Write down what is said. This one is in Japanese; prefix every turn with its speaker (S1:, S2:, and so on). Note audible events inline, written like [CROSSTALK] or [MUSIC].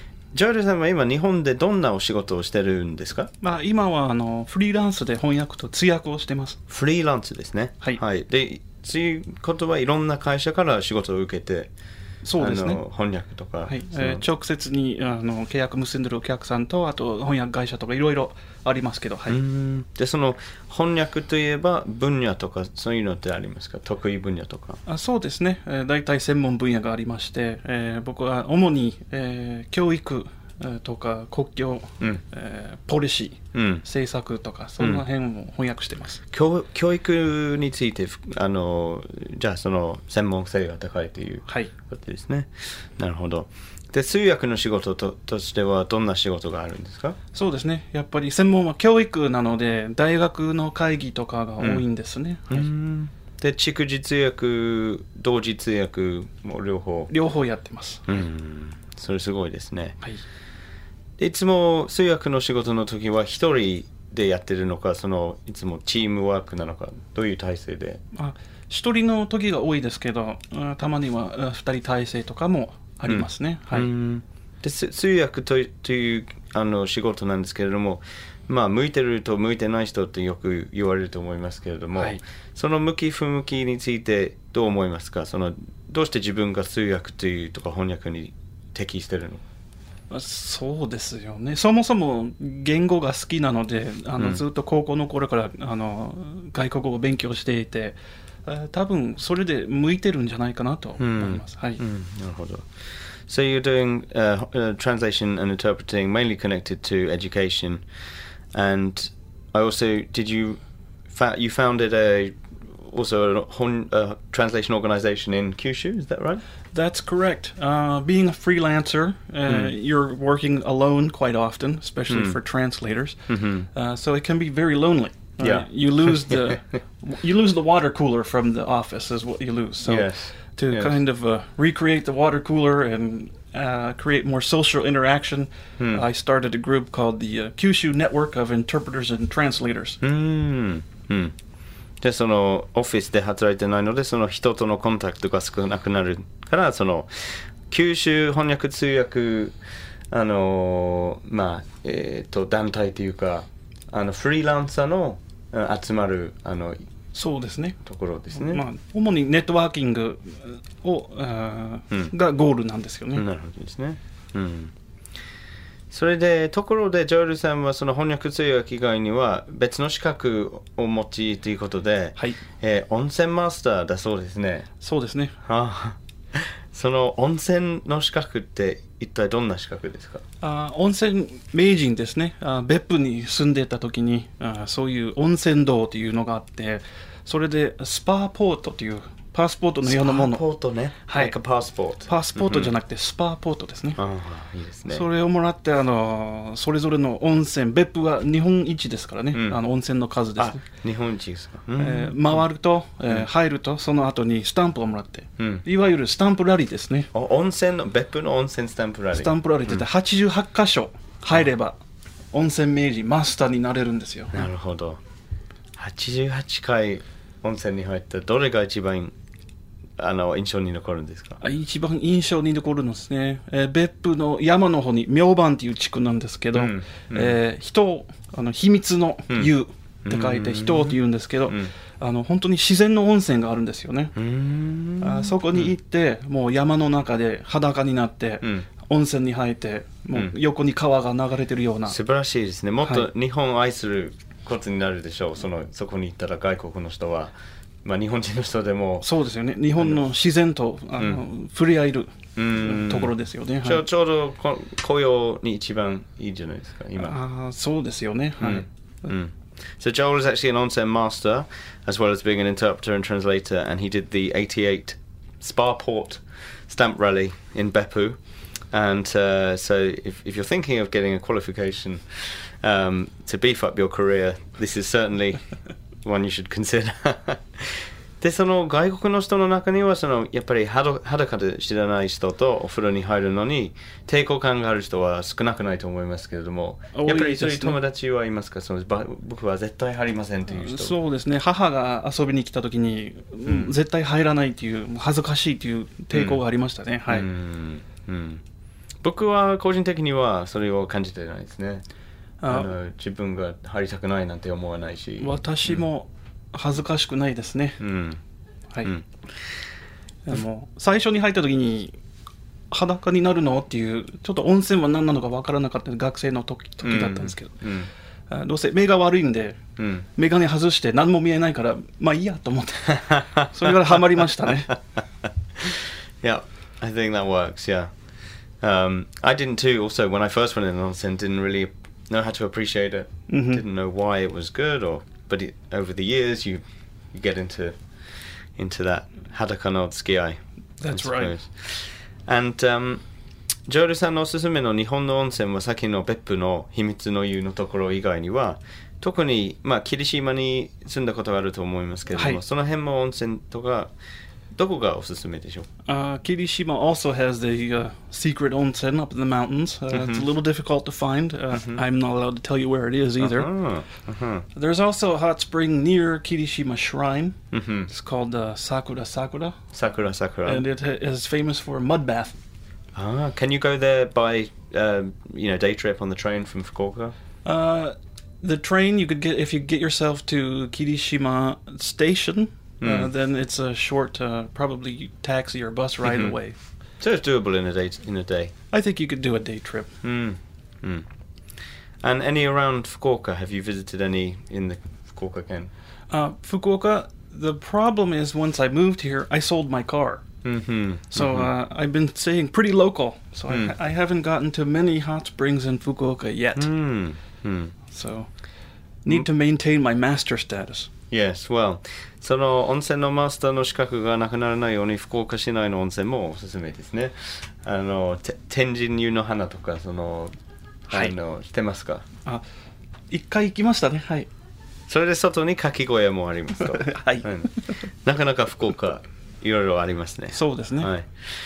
S1: ジョエルさんは今日本でどんなお仕事をしてるんですか
S2: まあ今はあのフリーランスで翻訳と通訳をしてます
S1: フリーランスですね
S2: はい
S1: でそういうことはいろんな会社から仕事を受けて
S2: そうです
S1: あ
S2: ね
S1: の翻訳とか、
S2: はい
S1: その
S2: えー直接にあの契約結んでるお客さんとあと翻訳会社とかいろいろありますけど、は
S1: う
S2: い
S1: んでその翻訳といえば分野とかそういうのってありますか得意分野とか
S2: あそうですね、えー、大体専門分野がありまして、えー僕は主に、えー教育えーとか国境、
S1: うん
S2: えーポリシー
S1: うん
S2: 政策とかその辺を翻訳してます、
S1: 教教育についてふあのじゃあその専門性が高いという
S2: はい
S1: ことですね、なるほどで通訳の仕事ととしてはどんな仕事があるんですか
S2: そうですねやっぱり専門は教育なので大学の会議とかが多いんですね、
S1: う
S2: はい
S1: んで蓄字通訳同時通訳も両方
S2: 両方やってます、
S1: うんそれすごいですね
S2: はい、
S1: でいつも通訳の仕事の時は一人でやってるのかそのいつもチームワークなのかどういう体制で
S2: まあ一人の時が多いですけどあたまにはあ二人体制とかもありますね、はい
S1: うんです通訳といというあの仕事なんですけれどもまあ向いてると向いてない人ってよく言われると思いますけれども、
S2: はい
S1: その向き不向きについてどう思いますかそのどうして自分が通訳というとか翻訳に適してるの
S2: まあそうですよねそもそも言語が好きなのであの、
S1: うん
S2: ずっと高校の頃からあの外国語を勉強していてあ多分それで向いてるんじゃないかなと思います、はい、
S1: Mm, なるほど。So you're doing uh, uh, translation and interpreting mainly connected to education, and I also did you fa- you founded a also a hon- uh, translation organization in Kyushu. Is that right?
S2: That's correct. Uh, being a freelancer, uh,
S1: Mm.
S2: you're working alone quite often, especially
S1: Mm.
S2: for translators.
S1: Mhm.
S2: Uh, so it can be very lonely. Uh,
S1: Yeah.
S2: you
S1: [LAUGHS]
S2: lose the you lose the water cooler from the office is what you lose. So
S1: Yes.
S2: to
S1: Yes.
S2: kind of uh, recreate the water cooler and uh, create more social interaction,
S1: Hmm.
S2: I started a group called the uh, Kyushu Network of Interpreters and Translators.
S1: うん。うん。でそのオフィスで働いてないのでその人とのコンタクトが少なくなるからその九州翻訳通訳あのーまあえっ、と団体というかあのフリーランサーのあ集まるあの
S2: そうですね。
S1: ところですね。
S2: まあ、主にネットワーキングを、あー
S1: うん
S2: がゴール uh, なんですよね。
S1: なるほどですね。うん。それでところでジョエルさんはその翻訳通訳以外には別の資格をお持ちということで、
S2: はい
S1: えー温泉マスターだそうですね。
S2: そうですね。
S1: あ [LAUGHS] あその温泉の資格って一体どんな資格ですか
S2: あー温泉名人ですねあー別府に住んでた時にあーそういう温泉道というのがあってそれでスパーポートというパスポートのようなも
S1: パスポ
S2: の
S1: ートね。
S2: はい
S1: Like a passport.
S2: パスポートじゃなくてスパーポートですね、
S1: ああ、いいですね。
S2: それをもらってあのーそれぞれの温泉別府は日本一ですからね、
S1: うん
S2: あの温泉の数です
S1: あ
S2: ね、
S1: 日本一ですか。う
S2: え
S1: ん。
S2: ー回ると、えー入るとその後にスタンプをもらって、
S1: うん
S2: いわゆるスタンプラリーですね
S1: お温泉の、別府の温泉スタンプラリー。
S2: スタンプラリーって言って88箇所入れば温泉名人マスターになれるんですよ
S1: なるほど。88回温泉に入ったどれが一番あの印象に残るんですか
S2: あ一番印象に残るのですね、えー別府の山の方に明番っていう地区なんですけど、
S1: うんうん
S2: えー人をあの秘密の湯って書いて人をって言うんですけど、
S1: うん
S2: あの本当に自然の温泉があるんですよね、
S1: うーん
S2: あそこに行ってもう山の中で裸になって、
S1: うん
S2: 温泉に入ってもう横に川が流れてるような、
S1: 素晴らしいですね。もっと
S2: は
S1: 日本を愛するコツになるでしょう。そのそこに行ったら外国の人は、まあ、日本人の人でも
S2: そうですよね日本の自然とあの、触れ合える
S1: うん
S2: ところですよね、
S1: ち
S2: は
S1: ょ
S2: い
S1: ちょうどこ雇用に一番いいじゃないですか、今。
S2: あーそうですよねはい、
S1: Mm. So Joel is actually an onsen master, as well as being an interpreter and translator, and he did the 88 Sparport stamp rally in Beppu. And uh, so, if, if you're thinking of getting a qualification um, [LAUGHS] to beef up your career, this is certainly one you should consider. でその外国の人の中にはそのやっぱり裸裸で知らない人とお風呂に入るのに抵抗感がある人は少なくないと思いますけれども
S2: 多いですね
S1: やっぱりそういう友達はいますかそのば僕は絶対入りませんという人
S2: そうですね母が遊びに来た時に、
S1: うん
S2: 絶対入らないっていうもう恥ずかしいっていう抵抗がありましたね、はい、
S1: うんうん僕は個人的にはそれを感じてないですね
S2: あ
S1: あの自分が入りたくないなんて思わないし
S2: 私も恥ずかしくないですね、
S1: うん
S2: はい、
S1: うん
S2: あの最初に入った時に裸になるのっていうちょっと温泉は何なのか分からなかった学生の時時だったんですけど、
S1: うん
S2: あどうせ目が悪いんで
S1: うんうん
S2: 眼鏡外して何も見えないからまあいいやと思って
S1: [LAUGHS]
S2: それからハマりましたね
S1: [LAUGHS] yeah, I think that works. Yeah, um, I didn't too. Also, when I first went in onsen, didn't really know how to appreciate it.
S2: Mhm.
S1: Didn't know why it was good, or but it, over the years you you get into into that hadaka no tsukiai.
S2: That's right.
S1: suppose. And um, ジョエルさんのおすすめの日本の温泉はさっきの別府の秘密の湯のところ以外には特に、まあ、霧島に住んだことがあると思いますけれども、
S2: はい
S1: その辺も温泉とかどこがおすすめでしょう
S2: Uh, Kirishima also has the uh, secret onsen up in the mountains. Uh, It's a
S1: Mhm.
S2: little difficult to find. Uh, I'm not allowed to tell you where it is either.
S1: Mm-hmm. Uh-huh. Uh-huh.
S2: There's also a hot spring near Kirishima Shrine.
S1: Mhm.
S2: It's called uh, Sakura Sakura,
S1: 桜桜。
S2: and it ha- is famous for a mud bath.
S1: Ah, can you go there by um, you know day trip on the train from Fukuoka?
S2: Uh, the train you could get if you get yourself to Kirishima Station. Uh,
S1: Mm.
S2: then it's a short, uh, probably taxi or bus ride
S1: Mhm.
S2: away.
S1: So it's doable in a day. In a day.
S2: I think you could do a day trip.
S1: Mm. Mm. And any around Fukuoka? Have you visited any in the Fukuoka ken?
S2: Uh, Fukuoka. The problem is, once I moved here, I sold my car,
S1: Mm-hmm.
S2: so uh, I've been staying pretty local. So
S1: Mm.
S2: I, I haven't gotten to many hot springs in Fukuoka yet.
S1: Mm. Mm.
S2: So need to maintain my master status.
S1: Yes, well, その温泉のマスターの資格がなくならないように福岡市内の温泉もおすすめですね。あのて天神湯の花とかその、
S2: はい
S1: あのしてますか。
S2: あ一回行きましたね
S1: [LAUGHS]
S2: はい、
S1: それで外にかき小屋もありますと
S2: [LAUGHS] はい
S1: うんなかなか福岡いろいろありますね
S2: そうですね
S1: はい